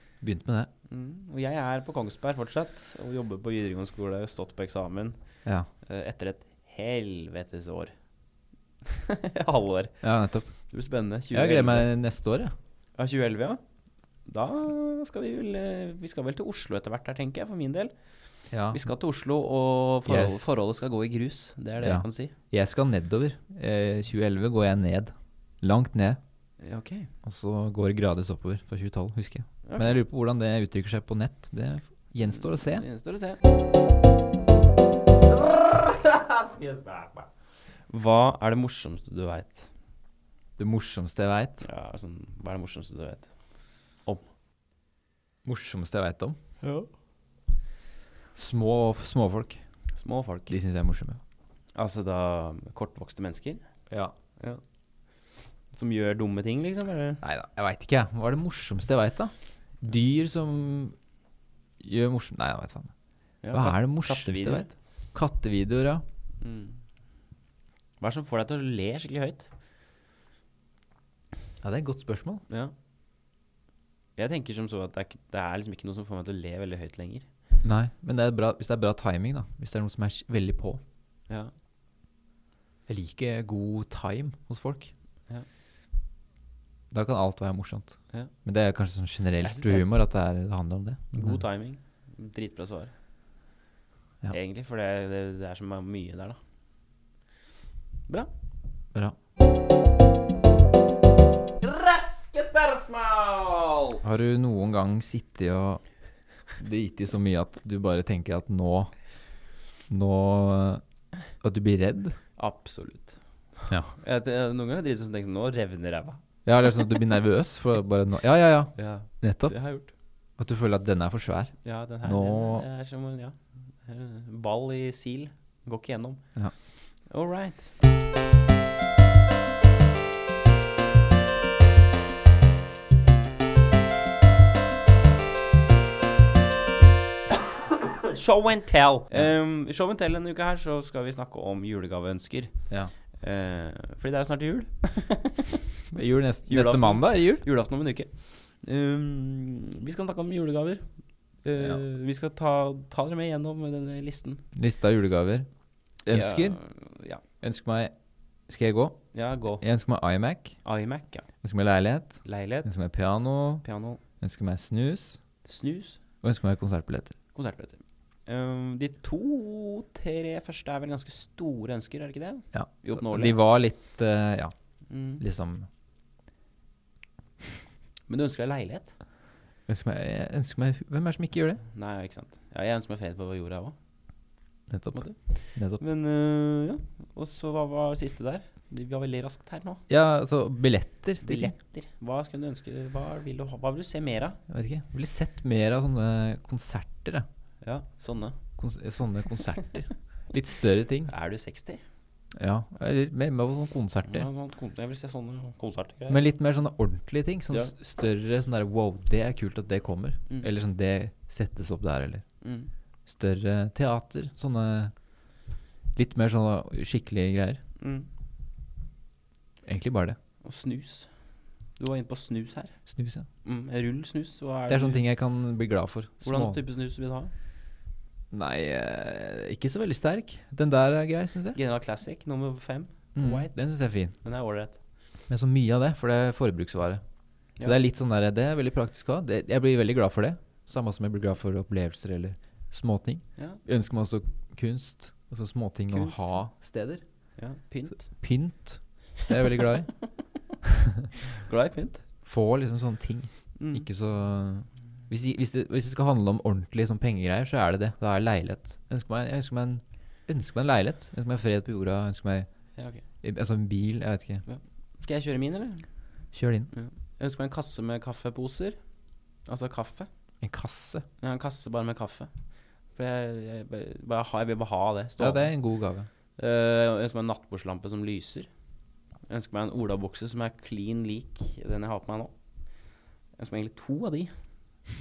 begynte med det. Mm. Og jeg er på Kongsberg fortsatt, og jobber på videregående skole, stått på eksamen Ja, eh, etter et helvetes år. Halvår. ja nettopp. Det blir spennende. Jeg gleder meg neste år, jeg. Ja, 2011, ja. Da skal vi vel eh, Vi skal vel til Oslo etter hvert her, tenker jeg, for min del. Ja. Vi skal til Oslo, og forhold, Yes. forholdet skal gå i grus. Det er det Ja. jeg kan si. Jeg skal nedover. Eh, 2011 går jeg ned. Langt ned. Ja, Ok. Og så går det gradvis oppover fra 2012, husker jeg. Ok. Men jeg lurer på hvordan det uttrykker seg på nett. Det gjenstår å se. Det gjenstår å se. Hva er det morsomste du veit? Det morsomste jeg veit. Ja, sånn, hva er det morsomste du vet? Morsomste jeg veit om. Små småfolk. Små folk. De syns jeg er morsomme. Altså da kortvokste mennesker Ja. som gjør dumme ting, liksom? Eller? Nei da, jeg veit ikke, jeg. Hva er det morsomste jeg veit, da? Dyr som gjør morsom... Nei, jeg veit faen. Ja, Hva katt- er det morsomste jeg kattevideoer. veit? Kattevideoer, ja. Mm. Hva er det som får deg til å le skikkelig høyt? Ja, det er et godt spørsmål. Ja. Jeg tenker som så at det er, ikke- det er liksom ikke noe som får meg til å le veldig høyt lenger. Nei, men det er bra, hvis det er bra timing, da. Hvis det er noen som er s- veldig på. Ja. Jeg liker god time hos folk. Ja. Da kan alt være morsomt. Ja. Men det er kanskje sånn Jeg synes generelt det er- humor at det, er, det handler om det. Men God det- timing. Dritbra svar. Ja. Egentlig, for det, det, det er så mye der, da. Bra. eh, Bra. Raske spørsmål! Har du noen gang sittet og driti så mye at du bare tenker at nå Nå eh, At du blir redd? Absolutt. Ja. Jeg, jeg, noen ganger driter jeg sånn tenker sånn, nå revner ræva. Ja, eller sånn at du blir nervøs for bare nå Ja, ja, ja. Ja, Nettopp. det har jeg gjort. At du føler at denne er for svær. Ja, den her Nå- den er som en- ja. Eh, Ball i sil. Går ikke gjennom. Ja. All right. Show and tell. Um, show and tell denne uka her, så skal vi snakke om julegaveønsker. Ja. Eh, fordi det er jo snart jul. Det er Jul neste, neste Julaften. mandag er jul. Julaften om en uke. Um, vi skal snakke om julegaver. Eh, Ja. Vi skal ta, ta dere med gjennom denne listen. Lista av julegaver. Ønsker. Ja, Ønsker meg Skal jeg gå? ja. ja gå. Jeg ønsker meg iMac. iMac, ja. Ønsker meg leilighet. Leilighet, Ønsker meg piano. piano, Ønsker meg snus. snus, Og ønsker meg konsertbilletter. konsertbilletter. Um, de to-tre første er vel ganske store ønsker, er det ikke det? Ja. De Uoppnåelige. var litt eh, Ja, Mm. liksom Men du ønsker deg leilighet? ønsker meg, jeg ønsker meg Hvem er det som ikke gjør det? Nei, ikke sant. Ja, jeg ønsker meg fred på jorda òg. Nettopp. Måte. Nettopp. Men øh, ja. Og så hva var det siste der? Vi var veldig raskt her nå. Ja, altså billetter. til- Billetter. Hva skulle du ønske Hva vil du, ha? Hva vil du se mer av? Jeg vet ikke. Jeg ville sett mer av sånne konserter. jeg. Ja, sånne. Kons sånne konserter. Litt større ting. Er du 60? Ja. Litt mer mer sånne Ja, konserter. sånn kon- jeg vil se sånne konsertgreier. Men litt mer sånne ordentlige ting. Sånn Ja. s- større sånn der Wow, det er kult at det kommer. Mm. Eller sånn det settes opp der, eller. mm. større teater. Sånne litt mer sånne skikkelige greier. Mm. Egentlig bare det. Og snus. Du var inne på snus her. Snus, ja. Mm. Rull snus. Hva er Det er sånne du- ting jeg kan bli glad for. Hvordan Små. type snus vil du ha? Nei, eh, ikke så veldig sterk. Den der er grei, syns jeg. General Classic nummer fem. Mm, White. Den syns jeg er fin. Den er ålreit. Men så mye av det, for det er forbruksvare. Så Ja. det er litt sånn der, det er veldig praktisk å ha. Det, jeg blir veldig glad for det. Samme som jeg blir glad for opplevelser eller småting. Ja. Jeg ønsker meg også kunst. Altså småting Kunst. å ha steder. ja. Pynt. Pynt. Det er jeg veldig glad i. Glad i pynt. Få liksom sånne ting. Mm. Ikke så hvis, de, hvis, det, hvis det skal handle om ordentlig sånn pengegreier, så er det det. Da er leilighet. Jeg ønsker meg, jeg ønsker meg en ønsker meg en leilighet. Ønsker meg fred på jorda. Ønsker meg Ja, ok. Altså en bil, jeg vet ikke. Skal jeg kjøre min, eller? Kjør det inn. Jeg ønsker meg en kasse med kaffeposer. Altså kaffe. En kasse. Ja, en kasse bare med kaffe. For jeg, jeg, bare- bare, ha- jeg vil bare ha det. Ja, det stående. er en god gave. Eh, jeg ønsker meg en nattbordslampe som lyser. Jeg ønsker meg en olabokse som er clean lik den jeg har på meg nå. Jeg ønsker meg egentlig to av de.